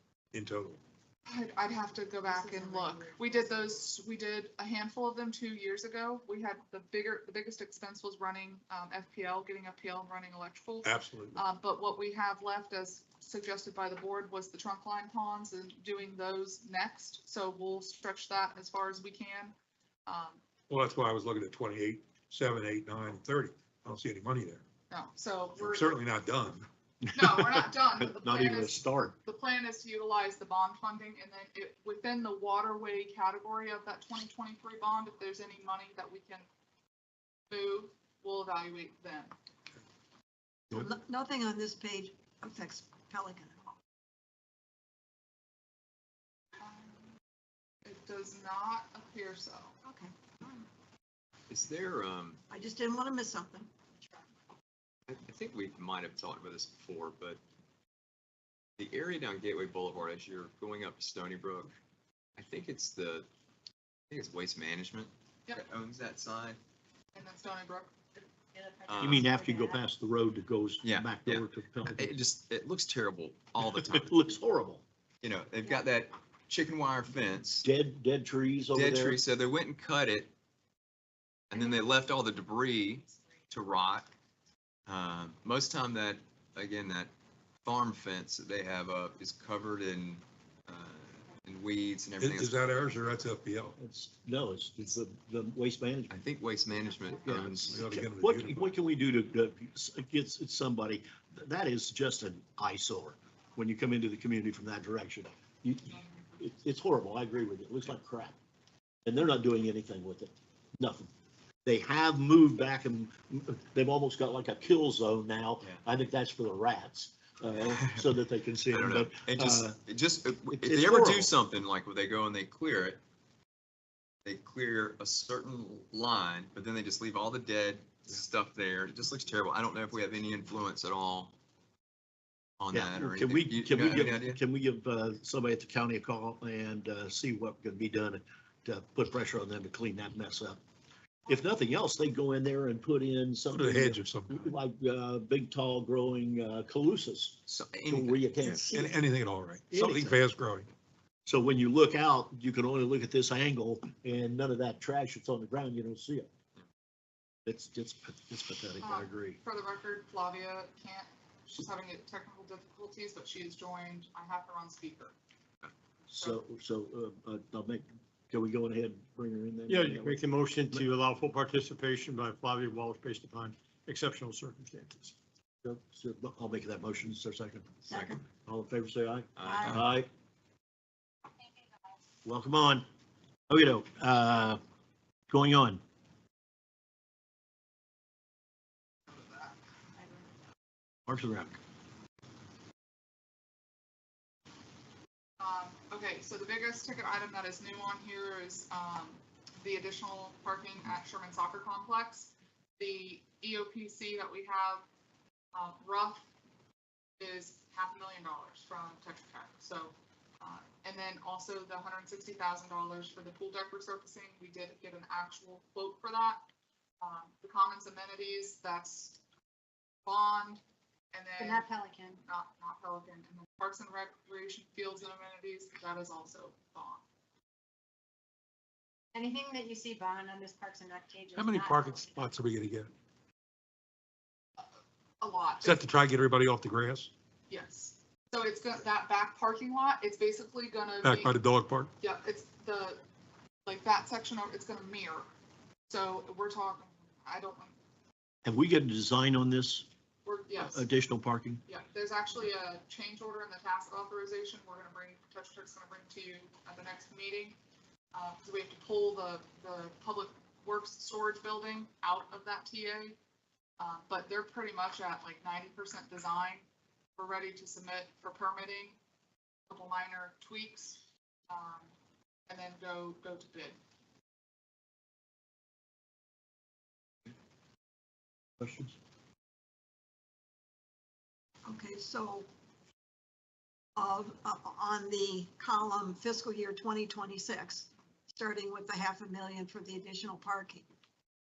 in total? I'd, I'd have to go back is and how many look. years We ago. did those, we did a handful of them two years ago. We had the bigger, the biggest expense was running um, FPL, getting FPL and running electrical. Absolutely. Uh, But what we have left as suggested by the board was the trunk line ponds and doing those next. So we'll stretch that as far as we can. Um, Well, that's why I was looking at 28, 7, 8, 9, 30. I don't see any money there. No, so We're we're, Certainly not done. no, we're not done. but the Not plan even a is- start. The plan is to utilize the bond funding and then it, within the waterway category of that twenty twenty-three bond, if there's any money that we can move, we'll evaluate then. So no- Nothing on this page affects Pelican at all. Um, It does not appear so. Okay, Is there, um, I just didn't want to miss something. I I think we might have talked about this before, but the area down Gateway Boulevard, as you're going up to Stony Brook, I think it's the, I think it's Waste Management Yep. that owns that sign. And then Stony Brook, Uh, You mean after you go past the road that goes Yeah, back yeah. over to It Pelican? just, it looks terrible all the time. It looks horrible. You know, they've got that chicken wire fence, Dead, dead trees over dead there. tree, so they went and cut it. And then they left all the debris to rot. Um, most time that, again, that farm fence that they have up is covered in, uh, in weeds and everything. Is is else. that ours or that's FPL? It's, no, it's, it's the, the waste I management. think Waste Management Yeah, owns, We ought to get them to What, unify. what can we do to, to get somebody, that is just an eyesore when you come into the community from that direction. You, um, it, it's horrible. I agree with you. It looks like crap. And they're not doing anything with it. Nothing. They have moved back and they've almost got like a kill zone now. Yeah. I think that's for the rats, uh, so that they can see I don't them. know, But it just, uh, it just, if if it's they ever do horrible. something, like where they go and they clear it, they clear a certain line, but then they just leave all the dead stuff there, it just looks terrible, I don't know if we have any influence at all on Yeah, that or anything. Can we, You- you can got we any idea? give, can we give uh, somebody at the county a call and uh, see what can be done to put pressure on them to clean that mess up? If nothing else, they go in there and put in Put a hedge something of some kind. like uh, big, tall growing uh, calusas So, to where anything. you can't Yes, see. an- it. Anything at all, right? Something Anything. fast growing. So when you look out, you can only look at this angle and none of that trash that's on the ground, you don't see it. It's, it's pa- it's pathetic, I Um, agree. for the record, Flavia can't, she's having technical difficulties, but she has joined. I have her on speaker. So, so uh, uh, I'll make, can we go ahead and bring her in then? Yeah, you can make a motion to allow full participation by Flavia Walsh based upon exceptional circumstances. So- so I'll make that motion, sir, second. Second. All in favor, say aye. Uh, Aye. Welcome on. Oh, you know, uh, going on. Parks and Rec. Um, okay, so the biggest ticket item that is new on here is, um, the additional parking at Sherman Soccer Complex. The E EOPC that we have, um, rough is half a million dollars from Tetra Tech, so. uh, And then also the hundred and sixty thousand dollars for the pool deck resurfacing, we did get an actual quote for that. Um, the commons amenities, that's bond, and then. But not Pelican. not, not Pelican, and then Parks and Recreation Fields and Amenities, that is also gone. Anything that you see bond on this Parks and Rec page. How is many not parking Pelican. spots are we gonna get? A lot. Is that to try to get everybody off the grass, Yes. So it's got that back parking lot, it's basically gonna back be, by the dog park? yeah, it's the, like that section of, it's gonna mirror. So we're talking, I don't, want- Have we got a design on this we're, yes, additional parking? yeah, there's actually a change order in the task authorization, we're gonna bring, Tetra Tech's gonna bring to you at the next meeting. Uh, because we have to pull the, the public works storage building out of that TA. Uh, but they're pretty much at like ninety percent design. We're ready to submit for permitting, couple minor tweaks, um, and then go, go to bid. Questions? Okay, so of, uh, on the column fiscal year 2026, starting with the half a million for the additional parking.